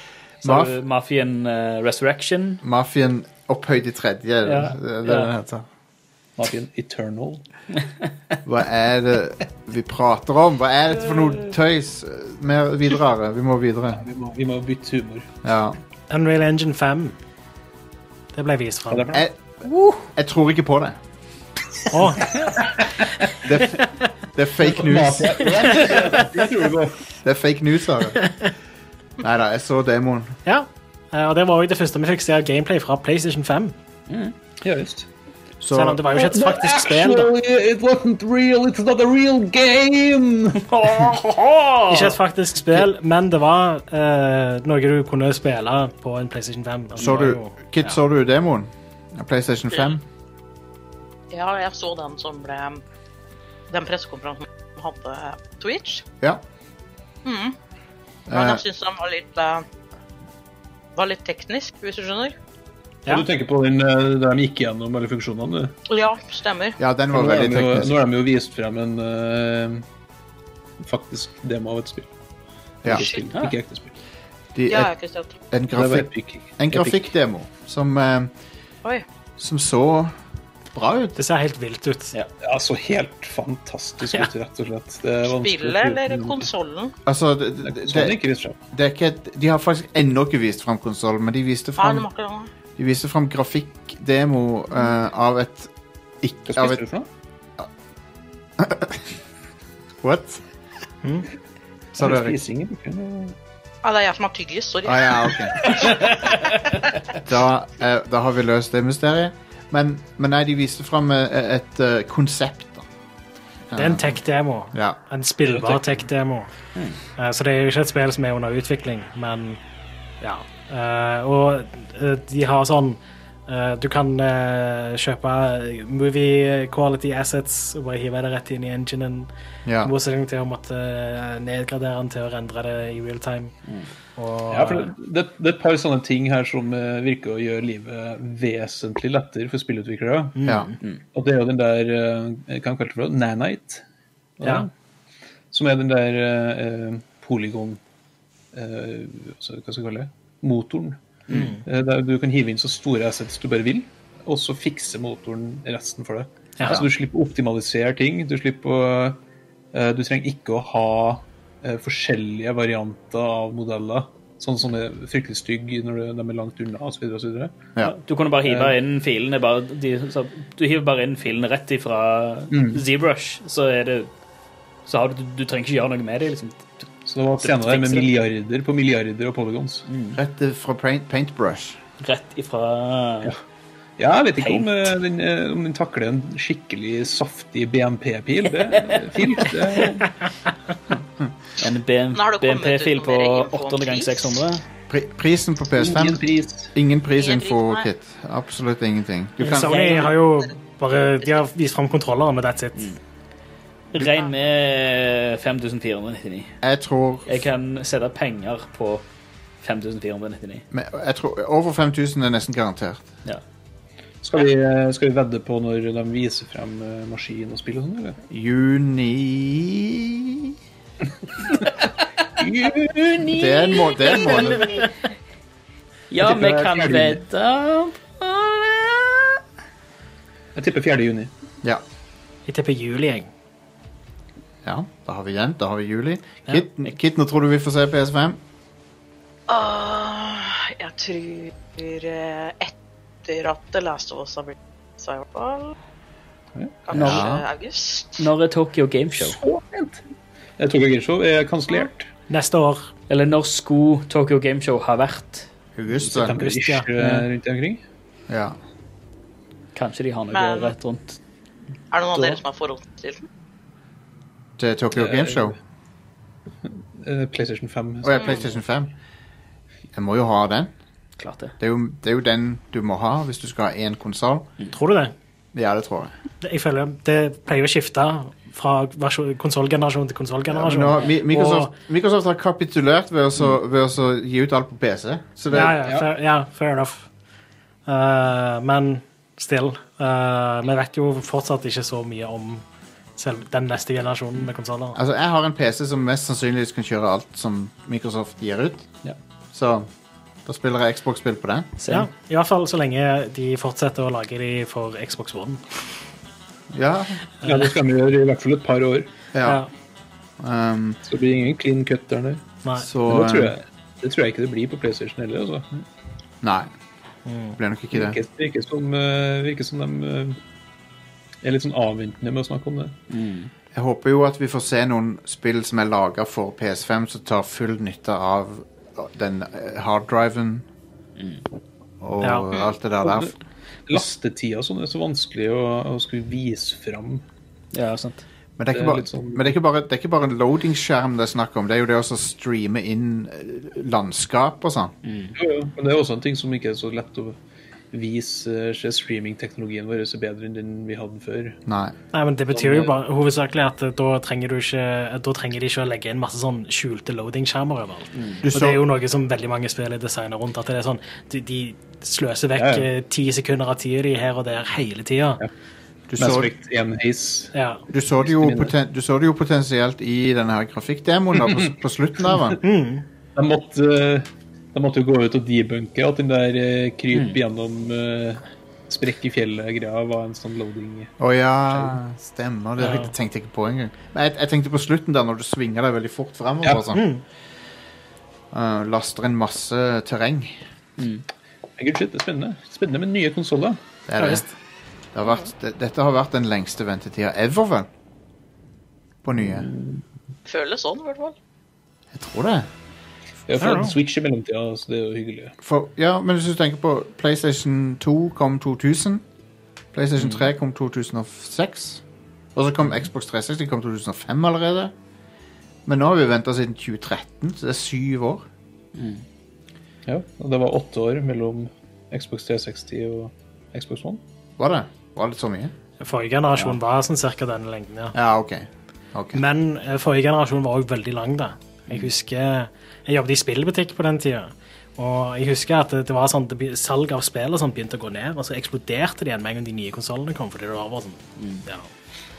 Så Maf har du Mafian eh, Resurrection. Mafien opphøyd i tredje, er det Ja, det er det ja. den heter. Mafiaen Eternal. Hva er det vi prater om? Hva er dette for noe tøys? Mer videre. Vi må videre. Vi må, vi må bytte humor. Ja. Unreal Engine 5. Det ble vist Hva er det fram. for noe? Jeg, jeg tror ikke på det. Å, Det er, det er fake news. Det er fake news, Are. Nei da, jeg så demoen. ja. Eh, Og det var òg det første vi fikk se av gameplay fra PlayStation 5. Ja visst. Så Selv om det var jo ikke et faktisk spill. da it wasn't real. It's not a real game. Ikke et faktisk spill, men det var eh, noe du kunne spille på en PlayStation 5. Altså, så det var du jo- Kit, så du demoen? Av PlayStation 5? Ja, jeg så den som ble Den pressekonferansen som hadde Twitch. Ja. Mm. Mhm. Men Eh, jeg syns den var litt eh, Var litt teknisk, hvis du skjønner. Ja. Du tenker på den eh, der de gikk gjennom alle funksjonene? du? Ja, stemmer. ja, den var Nå har veldig de jo, nå teknisk. har de jo vist frem en eh, faktisk demo av et spill. Ja. Ikke, spill, ikke ekte spill. De, Ja, jeg har ikke sett. en, Det var grafikk, epic. en Epic. grafikkdemo som, eh, Oi. som så bra ut. Det ser helt vilt ut. Ja. Ja, så helt fantastisk ut, rett og slett. Det er vanskelig å Spillet tro på eller noe. konsollen? Altså, det, det, Nei, Sånn er det, ikke vist frem. det er ikke et, De har faktisk ennå ikke vist fram konsollen, men de viste Ja, den fram, var ikke den. de viste fram grafikkdemo eh, av et Hva ikke, av spiste et, du for noe? What? Hmm? Sa du, Erik? Spising i bakgrunnen. Ja, det er jeg som har tyggis. Sorry. Ah, ja, ok. da, eh, da har vi løst det mysteriet. Men, men nei, de viste fram et, et eh, konsept. da. Det er en tech-demo. Ja. En spillbar tech-demo. Eh, så det er jo ikke et spill som er under utvikling, men ja. Eh, og eh, de har sånn eh, Du kan eh, kjøpe movie quality assets og bare hive det rett inn i enginen. Ja. I motsetning til å måtte eh, nedgradere den til å rendre det i real time. Og, Ah. Ja, for det, det, det er et par sånne ting her som eh, virker å gjøre livet vesentlig lettere for spillutviklere. ja. Mm. Og det er jo den der eh, Hva kalte det for noe? Nanite? Ja. Som er den der eh, eh, polygon eh, altså, Hva skal vi kalle det? Motoren. Eh, der du kan hive inn så store assets du bare vil, og så fikser motoren resten for deg. Ja. Så du slipper å optimalisere ting. Du slipper å eh, Du trenger ikke å ha eh, forskjellige varianter av modeller. Sånn som er fryktelig stygge når de er langt unna osv. videre Ja. Du kunne bare Eh. hive inn filene bare, de, så, Du hiver bare inn filene rett ifra Mm. ZBrush, så er det Så har du Du trenger ikke gjøre noe med det, liksom. Så det var scener der med milliarder på milliarder av polygons. Rett eh, fra paint, paintbrush. Rett ifra Ja, jeg vet ikke om, Paint. eh, den, eh, om den takler en skikkelig saftig BMP-pil. Det er fint. Det, en Nå har det kommet BMP-fil ut på noe mer info om 800 ganger pris. 600. Pri, prisen på ingen PS5 pris. Ingen prisinfo, Ingen pris, nei. Kit. Absolutt ingenting. Du kan, Sony har jo bare De har vist fram kontrolleren, og that's it. Mm. Regn med 5499. jeg tror Jeg kan sette penger på 5499. men Jeg tror Over 5000 er nesten garantert. Ja. Skal vi, eh, skal vi vedde på når de viser frem eh, maskin og spill og sånn, eller? Juni Det er en, må det er en måned. Ja, vi Jeg tipper det er kan fjerde juni. vedde på det. Jeg tipper 4. juni. Ja. Jeg tipper juli, jeg. ja, da har vi den. Da har vi juli. Kit, Kit nå tror du vi får se PS5? Åh, Ah, jeg tror eh, etter at The Last of Us har blitt sa i hvert fall. Kanskje Ja. august. Når er Tokyo Gameshow? Så fint! Eh, Tokyo Game Show er kansellert. Neste år. Eller når skulle Tokyo Gameshow ha vært? August, da. September-ish ja. eh, rundt omkring. Ja. Kanskje de har noe Men- rett rundt. Er det noen av dere som har forhold til den? Til Tokyo Eh, Game Show? Eh, PlayStation 5. Å ja, PlayStation 5. Jeg må jo ha den. Klart det. Det er jo, det er jo den du må ha hvis du skal ha én konsoll. Tror du det? Ja, det tror jeg. Det- Jeg føler Det pleier å skifte fra konsollgenerasjon til Men konsollgenerasjon. nå, har Mi- Microsoft, Microsoft har kapitulert ved å, så, ved å så gi ut alt på PC. Så det, Ja, ja, fair, ja, fair enough. Eh, men still. eh, vi vet jo fortsatt ikke så mye om selv den neste generasjonen med konsoller. Altså, jeg har en PC som mest sannsynligvis kan kjøre alt som Microsoft gir ut. Ja. Så da spiller jeg Xbox-spill på den. Se. Ja, I hvert fall så lenge de fortsetter å lage de for Xbox One. Ja. Ja, det skal vi gjøre i hvert fall et par år. ja. Um, Så det blir ingen clean cut der nede. Nei. så Men det tror, eh, jeg, det tror jeg ikke det blir på PlayStation heller. Altså. Nei. Mm. Det blir nok ikke Det det. virker, virker, som, eh, virker som de eh, er litt sånn avventende med å snakke om det. Jeg håper jo at vi får se noen spill som er laga for PS5, som tar full nytte av den eh, harddriven Mm. og Ja. alt det der der. Lastetida og sånn er så vanskelig å, å skulle vise fram. Ja, sant. Men det er Det er ikke bare, litt sånn- men det er ikke bare, det er ikke bare en loading-skjerm det er snakk om. Det er jo det også å streame inn eh, landskap og sånn. Jo, jo, Men det er også en ting som ikke er så lett å vise. eh, Se, streamingteknologien vår er bedre enn den vi hadde før. Nei. Nei, men Det betyr jo bare hovedsakelig at eh, da trenger, du ikke, eh, da trenger de ikke å legge inn masse sånn skjulte loading-skjermer overalt. Du Og så- Det er jo noe som veldig mange spill er designet rundt. At det er sånn, de, de sløser vekk Ja, ja. eh, ti sekunder av tida di her og der hele tida. Ja. Du Mass så- Effect 1 Haze. Du så, det jo Minner. poten, du så det jo potensielt i denne her grafikkdemoen da, på, s- på slutten av den. De måtte, eh, de måtte jo gå ut og debunke at den der eh, Mm. kryp gjennom eh, sprekk i fjellet-greia var en sånn loading. Å ja, stemmer. Det Ja. tenkte jeg ikke på engang. Men jeg, jeg tenkte på slutten, der når du svinger deg veldig fort fremover. Ja. og Sånn. Eh, laster inn masse terreng. Men Gud shit, det er spennende. Spennende med nye konsoller. Det er det. Det har vært, det, dette har vært den lengste ventetida ever, vel? På nye. Føles sånn, i hvert fall. Jeg tror det. Vi har fått Ja. en Switch i mellomtida, så det er jo hyggelig. For, ja, men hvis du tenker på PlayStation 2 kom 2000. PlayStation 3 kom 2006. Og så kom Xbox 360 kom 2005 allerede. Men nå har vi venta siden 2013, så det er syv år. Ja, og det var åtte år mellom Xbox 360 og Xbox One. Var det? Var det så mye? Forrige generasjon var sånn cirka denne lengden, ja. Ja, OK. Ok. Men eh, forrige generasjon var også veldig lang, da. Mm. Jeg husker Jeg jobbet i spillbutikk på den tida. Og jeg husker at det, det var sånn, det, be- salg av spill og sånn begynte å gå ned, og så eksploderte det igjen med en gang de nye konsollene kom. fordi det var bare sånn, Mm. ja.